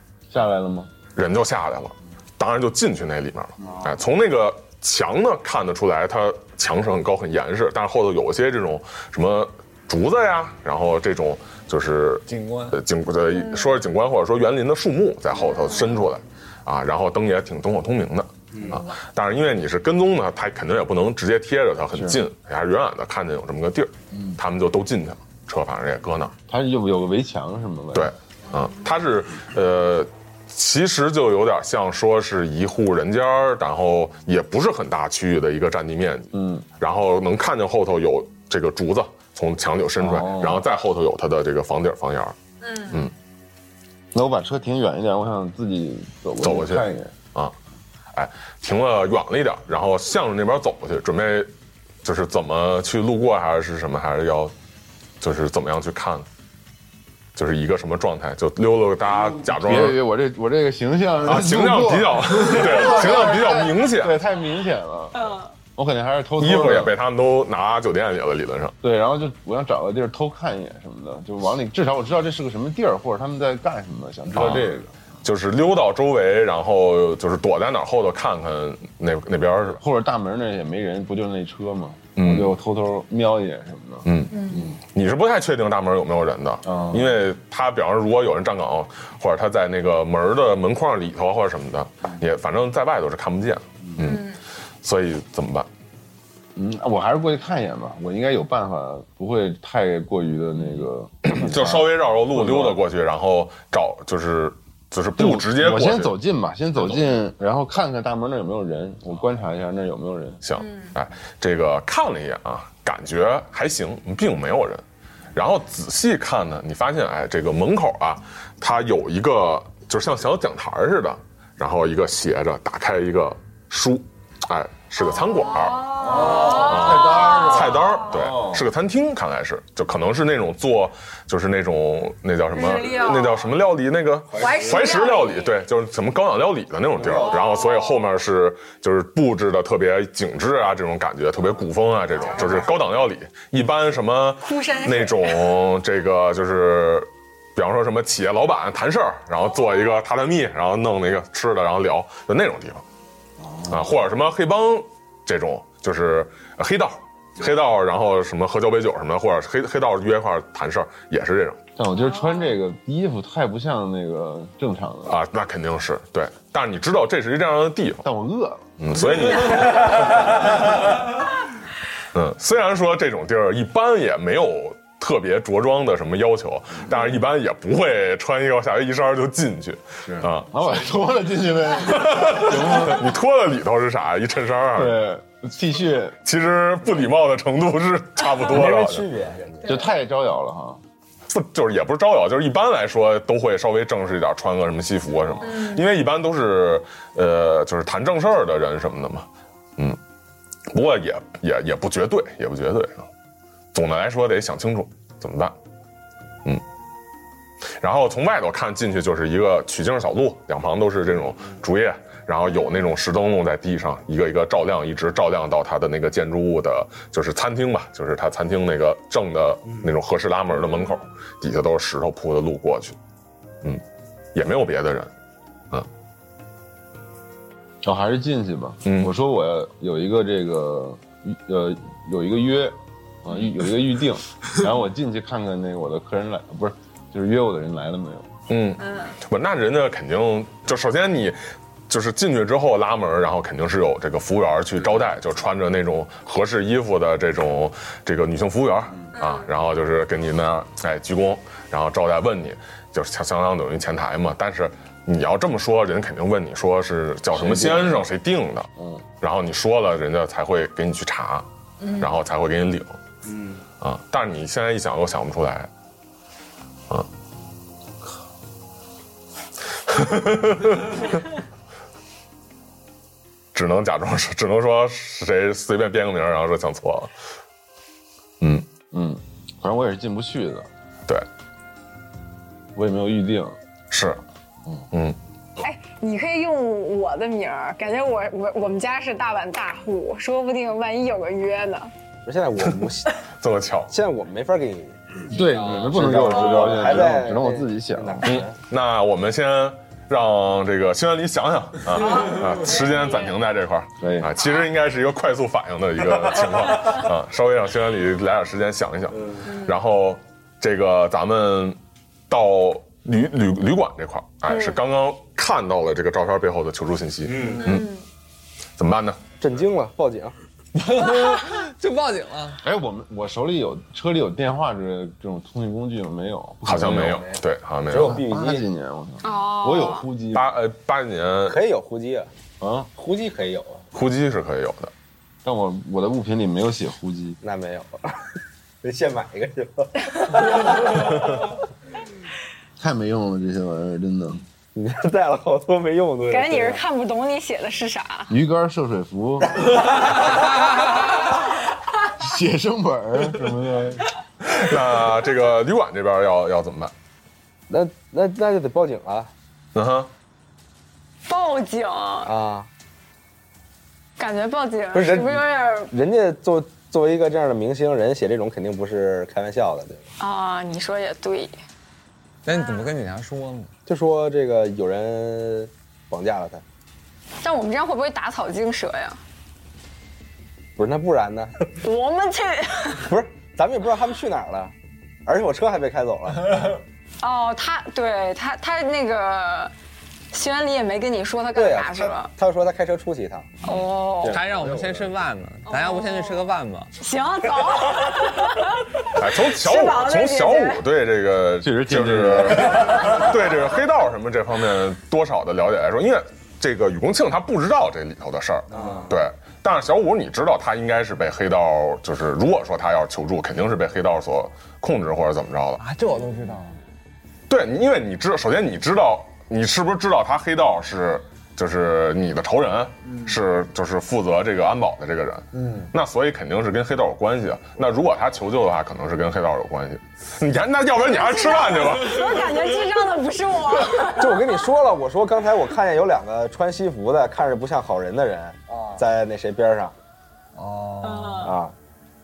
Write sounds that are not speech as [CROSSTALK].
下来了吗？人就下来了，当然就进去那里面了。哎，从那个墙呢看得出来，它墙是很高很严实，但是后头有一些这种什么竹子呀，然后这种就是景观呃景呃说是景观或者说园林的树木在后头伸出来，啊，然后灯也挺灯火通明的。啊，但是因为你是跟踪的，他肯定也不能直接贴着他很近，还是远远的看见有这么个地儿，他们就都进去了，车反正也搁那儿，它有有个围墙什么的。对，，嗯，它是呃，其实就有点像说是一户人家儿，然后也不是很大区域的一个占地面积，嗯，然后能看见后头有这个竹子从墙里头伸出来，哦然后再后头有它的这个房顶儿房檐儿那我把车停远一点，我想自己走过走过去看一眼。啊，哎，停了远了一点儿，然后向着那边走过去，准备就是怎么去路过还是什么，还是要就是怎么样去看。就是一个什么状态，就溜溜达，假装别嗯别别，我这我这个形象啊，形象比较 [LAUGHS] 对，形象比较明显，对太明显了。嗯，我肯定还是偷偷的衣服也被他们都拿酒店里了，理论上对，然后就我想找个地儿偷看一眼什么的，就往里至少我知道这是个什么地儿，或者他们在干什么，想知啊道这个。就是溜到周围，然后就是躲在哪儿后头看看那那边儿是吧？后边大门那也没人，不就是那车吗？嗯我就偷偷瞄一眼什么的。你是不太确定大门有没有人的，嗯因为他比方说如果有人站岗，或者他在那个门的门框里头或者什么的，也反正在外头是看不见，嗯，所以怎么办？。嗯，我还是过去看一眼吧，我应该有办法，不会太过于的那个 [CLEARS THROAT] 就稍微绕绕路溜达过去，然后找就是就是就不直接过我去，先走近吧，先走近，然后看看大门那有没有人，我观察一下那有没有人。行，嗯哎，这个看了一眼啊，感觉还行，并没有人。然后仔细看呢，你发现哎，这个门口啊，它有一个就是像小讲台似的，然后一个斜着打开一个书，哎，是个餐馆儿。啊菜哦菜单儿，对，是哦个餐厅，看来是，就可能是那种做，就是那种那叫什么日料，那叫什么料理，那个怀石怀石料料理理，对，就是什么高档料理的那种地哦儿。然后，所以后面是就是布置的特别精致啊，这种感觉特别古风啊，这种就是高档料理。一般什么枯山水那 [LAUGHS] 种这个就是。比方说什么企业老板谈事儿，然后做一个榻榻米，然后弄那个吃的，然后聊，就那种地方。哦啊，或者什么黑帮这种，就是呃黑道，黑道，然后什么喝交杯酒什么的，或者是黑黑道约一块儿谈事儿，也是这种但我觉得穿这个衣服太不像那个正常的，啊，那肯定是对。但是你知道这是一这样的地方，但我饿了。嗯，所以你，嗯，虽然说这种地儿一般也没有特别着装的什么要求，但是一般也不会穿一个夏威夷衫儿就进去，啊， [LAUGHS] 然后我脱了进去呗，你脱了里头是啥？一衬衫儿啊，对，T 恤其实不礼貌的程度是差不多没的什么。区别，就太招摇了哈。不就是也不是招摇，就是一般来说都会稍微正式一点，穿个什么西服啊什么，因为一般都是呃就是谈正事儿的人什么的嘛，嗯，不过也也也不绝对，也不绝对啊。总的来说得想清楚怎么办，嗯。然后从外头看进去就是一个曲径小路，两旁都是这种竹叶，然后有那种石灯笼在地上，一个一个照亮，一直照亮到它的那个建筑物的，就是餐厅吧， [LAUGHS] 就是它餐厅那个正的那种合适拉门的门口，底下都是石头铺的路过去，嗯，也没有别的人，我哦还是进去吧。嗯我说我有一个这个呃有一个约啊、预有一个预 [LAUGHS] 定，然后我进去看看那个我的客人来不是就是约我的人来了没有？嗯，不，那人家肯定就首先你就是进去之后拉门，然后肯定是有这个服务员去招待，就穿着那种合适衣服的这种这个女性服务员啊，然后就是跟你那儿哎鞠躬，然后招待问你，就是相相当等于前台嘛。但是你要这么说，人肯定问你说是叫什么先生谁定的，嗯，然后你说了，人家才会给你去查，然后才会给你领，嗯啊，但是你现在一想又想不出来，只能假装是，只能说谁随便编个名儿，然后说想错了。嗯嗯，反正我也是进不去的，对，我也没有预定。是，嗯，哎，你可以用我的名儿，感觉我我我们家是大碗大户，说不定万一有个约呢。不是现在我不，现这么巧。在我们没法给你对，你们不能给我支招，现在还只能在只能我自己想。嗯，那我们先让这个新安离想想啊啊，时间暂停在这块儿，可以啊，其实应该是一个快速反应的一个情况啊，稍微让新安离来点时间想一想，然后这个咱们到旅旅旅馆这块儿，哎，是刚刚看到了这个照片背后的求助信息，嗯嗯，怎么办呢？震惊了，报警。就报警了。哎，我们我手里有车里有电话之类的这种通讯工具吗？没有，不可好像能没有，对，好像没只有有。避有。八孕啊几机，年我操，哦我有呼机八呃八几年可以有呼机啊，啊，呼机可以有啊，呼机是可以有的，但我我的物品里没有写呼机。那没有， [LAUGHS] 得现买一个去吧。太没用了，这些玩意儿真的。你这带了好多没用的东西。啊感觉你是看不懂你写的是啥。鱼竿、涉水服、写生本儿什么的，那这个旅馆这边要要怎么办？那那那就得报警了嗯哼。报警，啊！感觉报警不是是人不是有点儿人家作作为一个这样的明星，人写这种肯定不是开玩笑的，对吧？啊？你说也对，但你怎么跟警察说呢？就说这个有人绑架了他，但我们这样会不会打草惊蛇呀？不是那不然呢？我们去，不是，咱们也不知道他们去哪儿了，而且我车还被开走 [LAUGHS] 了。 [LAUGHS] 哦，他对他他那个。徐安礼也没跟你说他干对呀、嘛是他吧？他说他开车出去一趟，哦，他还让我们先吃饭呢，咱要不先去吃个饭吧？行，走。 [LAUGHS] 哎，从小吃饱五了从再解决小五对这个确实就见是这个 [LAUGHS] 对这个黑道什么这方面多少的了解来说，因为这个雨公庆他不知道这里头的事儿，啊对。但是小五你知道他应该是被黑道，就是如果说他要求助，肯定是被黑道所控制或者怎么着的。啊，这我都知道。对，你因为你知，首先你知道，你是不是知道他黑道是就是你的仇人，嗯是就是负责这个安保的这个人，嗯，那所以肯定是跟黑道有关系啊。那如果他求救的话，可能是跟黑道有关系。 [LAUGHS] 你看，那要不然你还是吃饭去吧。 [LAUGHS] 我感觉智障的不是我，就我跟你说了，我说刚才我看见有两个穿西服的，看着不像好人的人，在那谁边上啊哦，啊，